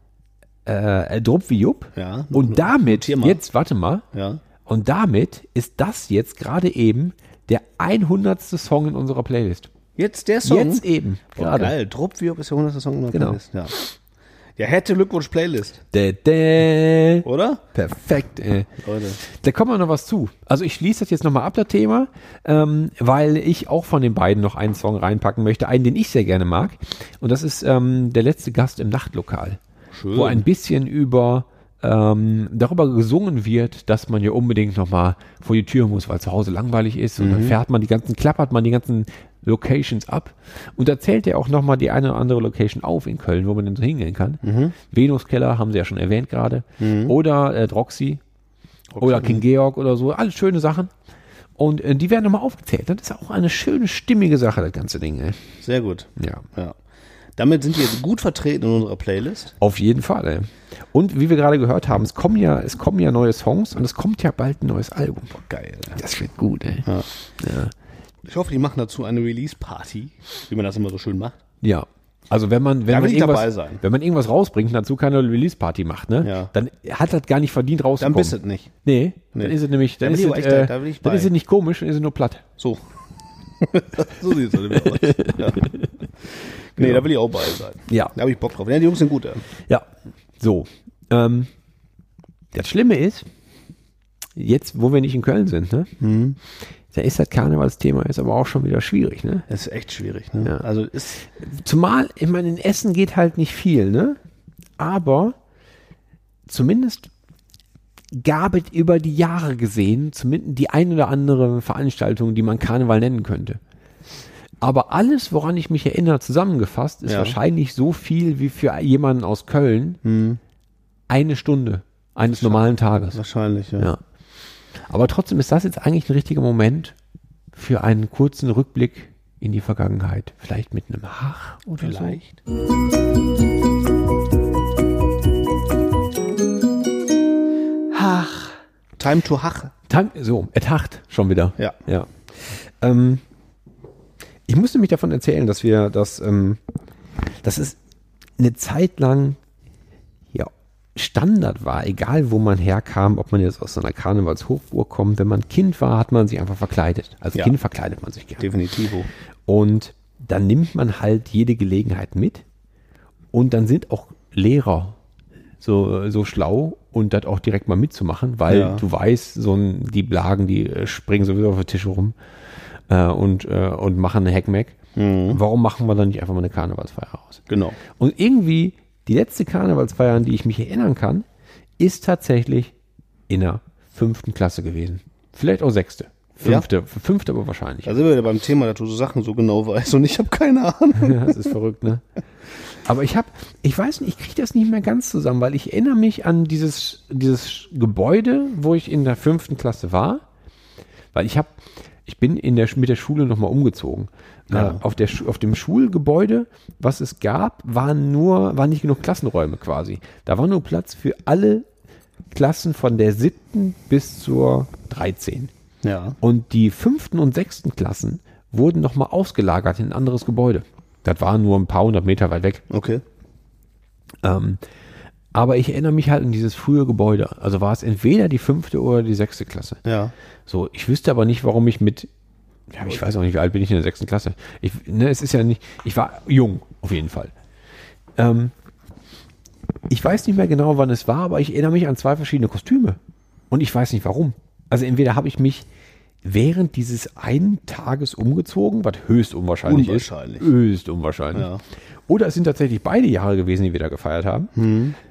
äh, Drupp wie Jupp. Ja. Und damit, notier mal. jetzt, warte mal, Ja. und damit ist das jetzt gerade eben der 100. Song in unserer Playlist. Jetzt der Song. Jetzt eben, Boah, gerade. geil. Drupp wie Jupp ist der 100. Song in der Genau. Playlist. Ja. ja, hätte Glückwunsch Playlist, Dä, dä. oder? Perfekt, ey. Leute. Da kommt mir noch was zu. Also ich schließe das jetzt nochmal ab, das Thema, ähm, weil ich auch von den beiden noch einen Song reinpacken möchte, einen, den ich sehr gerne mag. Und das ist ähm, der letzte Gast im Nachtlokal, Schön. wo ein bisschen über ähm, darüber gesungen wird, dass man ja unbedingt nochmal vor die Tür muss, weil zu Hause langweilig ist. Und dann fährt man die ganzen, klappert man die ganzen Locations ab. Und da zählt er auch nochmal die eine oder andere Location auf in Köln, wo man denn so hingehen kann. Venuskeller haben sie ja schon erwähnt gerade. Oder äh, Droxy, oder King Georg oder so. Alles schöne Sachen. Und äh, die werden nochmal aufgezählt. Das ist auch eine schöne, stimmige Sache, das ganze Ding. Ey. Sehr gut. Ja. Ja. Damit sind wir jetzt gut vertreten in unserer Playlist. Auf jeden Fall. Ey. Und wie wir gerade gehört haben, es kommen, ja, es kommen ja neue Songs und es kommt ja bald ein neues Album. Geil. Das wird gut, ey. Ja. Ich hoffe, die machen dazu eine Release-Party, wie man das immer so schön macht. Also wenn man, wenn, Da will man ich dabei irgendwas, sein. wenn man irgendwas rausbringt und dazu keine Release-Party macht, ne, Ja. dann hat das gar nicht verdient Dann rauszukommen. bist du es nicht. nee, dann Nee. ist es nämlich, dann, Da ist bin ich es, aber echt da- äh, da bin ich dann bei. ist es nicht komisch, dann ist es nur platt. So. so sieht es nämlich aus. Ja. Nee, da will ich auch bei sein. Ja. Da habe ich Bock drauf. Ja, die Jungs sind gut. Ja. Ja, so. Ähm, das Schlimme ist, jetzt, wo wir nicht in Köln sind, ne? Da ist das Karnevalsthema ist aber auch schon wieder schwierig, ne? Das ist echt schwierig. Ne? Ja. Also ist Zumal, ich meine, in Essen geht halt nicht viel, ne? Aber zumindest gab es über die Jahre gesehen, zumindest die ein oder andere Veranstaltung, die man Karneval nennen könnte. Aber alles, woran ich mich erinnere, zusammengefasst, ist Ja. wahrscheinlich so viel wie für jemanden aus Köln Hm. eine Stunde eines normalen Tages. wahrscheinlich, ja. Ja. Aber trotzdem ist das jetzt eigentlich ein richtiger Moment für einen kurzen Rückblick in die Vergangenheit. Vielleicht mit einem Hach oder Vielleicht. Hach. Time to Hach. So. Tank, so, et Hacht schon wieder. Ja. ja. Ähm, Ich musste mich davon erzählen, dass wir das, ähm, das ist eine Zeit lang ja, Standard war, egal wo man herkam, ob man jetzt aus einer Karnevalshochburg kommt, wenn man Kind war, hat man sich einfach verkleidet. Als Ja. Kind verkleidet man sich gerne. Definitiv. Und dann nimmt man halt jede Gelegenheit mit. Und dann sind auch Lehrer so, so schlau und das auch direkt mal mitzumachen, weil Ja. du weißt, so ein, die Blagen, die äh, springen sowieso auf die Tische rum äh, und, äh, und machen eine Hackmack. Mhm. Warum machen wir dann nicht einfach mal eine Karnevalsfeier raus? Genau. Und irgendwie, die letzte Karnevalsfeier, an die ich mich erinnern kann, ist tatsächlich in der fünften Klasse gewesen. Vielleicht auch sechste. Ja. Fünfte, fünfte aber wahrscheinlich. Da sind wir wieder beim Thema, dass du so Sachen so genau weißt und ich habe keine Ahnung. Ja, das ist verrückt, ne? Aber ich habe, ich weiß nicht, ich kriege das nicht mehr ganz zusammen, weil ich erinnere mich an dieses, dieses Gebäude, wo ich in der fünften Klasse war, weil ich habe, ich bin in der, Sch- mit der Schule nochmal umgezogen. Äh, auf, der, Schu- auf dem Schulgebäude, was es gab, waren nur, waren nicht genug Klassenräume quasi. Da war nur Platz für alle Klassen von der siebten bis zur 13. Ja. Und die fünften und sechsten Klassen wurden nochmal ausgelagert in ein anderes Gebäude. Das war nur ein paar hundert Meter weit weg. Okay. Ähm, aber ich erinnere mich halt an dieses frühe Gebäude. Also war es entweder die fünfte oder die sechste Klasse. Ja. So, ich wüsste aber nicht, warum ich mit, ja, ich weiß auch nicht, wie alt bin ich in der sechsten Klasse. Ich, ne, es ist ja nicht, ich war jung, auf jeden Fall. Ähm, ich weiß nicht mehr genau, wann es war, aber ich erinnere mich an zwei verschiedene Kostüme. Und ich weiß nicht warum. Also entweder habe ich mich während dieses einen Tages umgezogen, was höchst unwahrscheinlich, Unwahrscheinlich. ist. Höchst unwahrscheinlich. Ja. Oder es sind tatsächlich beide Jahre gewesen, die wir da gefeiert haben.